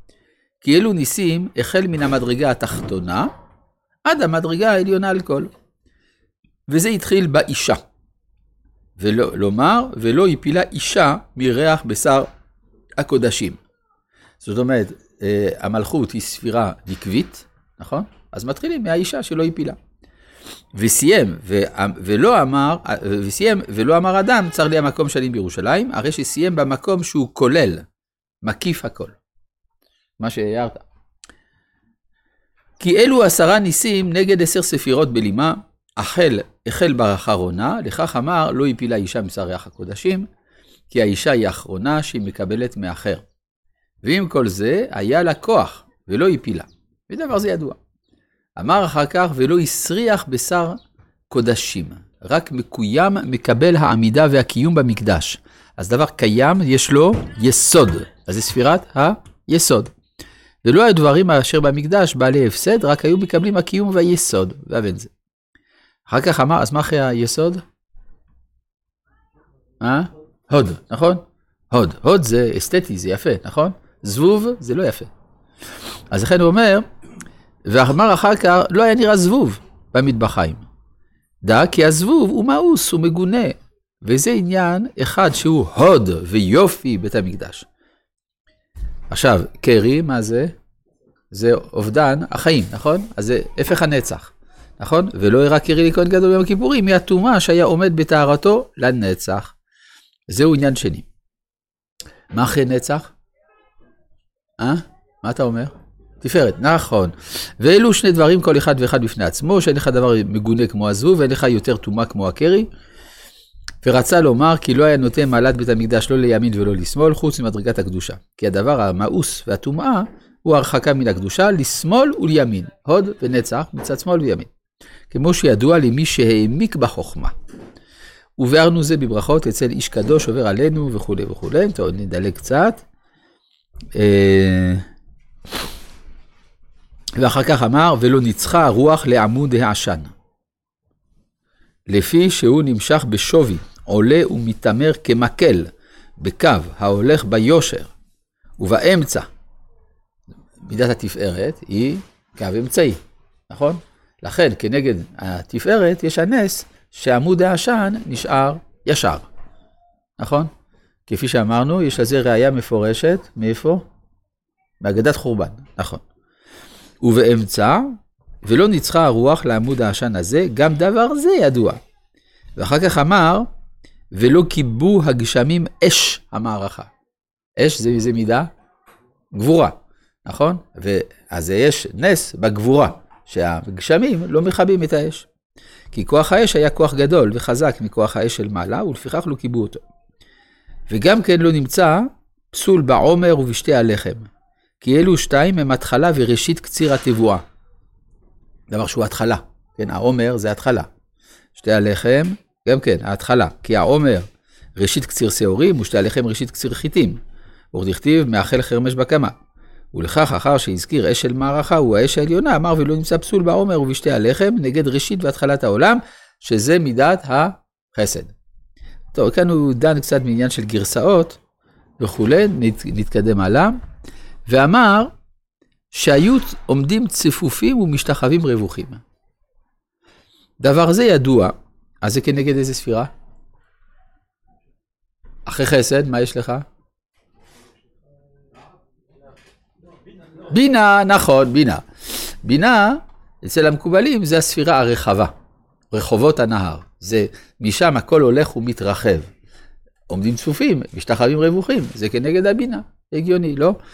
כי אלו ניסים החל מן המדרגה התחתונה עד המדרגה העליונה על כל. וזה התחיל באישה. ולומר, ולא הפילה אישה מריח בשר הקודשים. זאת אומרת, המלכות היא ספירה נקבית, נכון? אז מתחילים מהאישה שלא הפילה. וסיים, ו, ולא אמר, וסיים, ולא אמר אדם, צר לי המקום שאני בירושלים, הרי שסיים במקום שהוא כולל, מקיף הכל. מה שהערת. כי אלו עשרה ניסים נגד עשר ספירות בלימה, החל, החל באחרונה, לכך אמר, לא הפילה אישה משר ריח הקודשים, כי האישה היא האחרונה שהיא מקבלת מאחר. ועם כל זה, היה לה כוח, ולא הפילה. ודבר זה ידוע. אמר אחר כך, ולא הסריח בשר קודשים, רק מקוים מקבל העמידה והקיום במקדש. אז דבר קיים, יש לו יסוד. אז זה ספירת היסוד. ולא היו דברים אשר במקדש בעלי הפסד, רק היו מקבלים הקיום והיסוד, ואבן זה. אחר כך אמר, אז מה אחרי היסוד? אה? הוד, נכון? הוד. הוד זה אסתטי, זה יפה, נכון? זבוב זה לא יפה. אז לכן הוא אומר, ואמר אחר כך, לא היה נראה זבוב במטבחיים. דע כי הזבוב הוא מאוס, הוא מגונה, וזה עניין אחד שהוא הוד ויופי בית המקדש. עכשיו, קרי, מה זה? זה אובדן החיים, נכון? אז זה הפך הנצח, נכון? ולא הראה קרי לכהן גדול ביום הכיפורים, מהטומאה שהיה עומד בטהרתו לנצח. זהו עניין שני. מה אחרי נצח? אה? מה אתה אומר? תפארת, נכון. ואלו שני דברים, כל אחד ואחד בפני עצמו, שאין לך דבר מגונה כמו הזבוב, ואין לך יותר טומאה כמו הקרי. ורצה לומר כי לא היה נותן מעלת בית המקדש לא לימין ולא לשמאל, חוץ ממדרגת הקדושה. כי הדבר המאוס והטומאה הוא הרחקה מן הקדושה לשמאל ולימין, הוד ונצח מצד שמאל וימין. כמו שידוע למי שהעמיק בחוכמה. וביארנו זה בברכות אצל איש קדוש עובר עלינו וכולי וכולי. טוב, נדלג קצת. אה, ואחר כך אמר, ולא ניצחה הרוח לעמוד העשן. לפי שהוא נמשך בשווי, עולה ומתעמר כמקל, בקו ההולך ביושר, ובאמצע. מידת התפארת היא קו אמצעי, נכון? לכן, כנגד התפארת יש הנס שעמוד העשן נשאר ישר, נכון? כפי שאמרנו, יש לזה ראייה מפורשת, מאיפה? מאגדת חורבן, נכון. ובאמצע, ולא ניצחה הרוח לעמוד העשן הזה, גם דבר זה ידוע. ואחר כך אמר, ולא כיבו הגשמים אש המערכה. אש זה איזה מידה? גבורה, נכון? אז יש נס בגבורה, שהגשמים לא מכבים את האש. כי כוח האש היה כוח גדול וחזק מכוח האש של מעלה, ולפיכך לא כיבו אותו. וגם כן לא נמצא פסול בעומר ובשתי הלחם, כי אלו שתיים הם התחלה וראשית קציר התבואה. דבר שהוא התחלה, כן, העומר זה התחלה. שתי הלחם, גם כן, ההתחלה, כי העומר ראשית קציר שעורים ושתי הלחם ראשית קציר חיטים. וכדכתיב מאחל חרמש בקמה. ולכך אחר שהזכיר אש של מערכה הוא האש העליונה, אמר ולא נמצא פסול בעומר ובשתי הלחם נגד ראשית והתחלת העולם, שזה מידת החסד. טוב, כאן הוא דן קצת מעניין של גרסאות וכולי, נת, נתקדם הלאה. ואמר שהיו עומדים צפופים ומשתחווים רווחים. דבר זה ידוע, אז זה כנגד איזה ספירה? אחרי חסד, מה יש לך? בינה, נכון, בינה. בינה, אצל המקובלים זה הספירה הרחבה. רחובות הנהר. זה, משם הכל הולך ומתרחב. עומדים צפופים, משתחווים רווחים, זה כנגד הבינה, הגיוני, לא?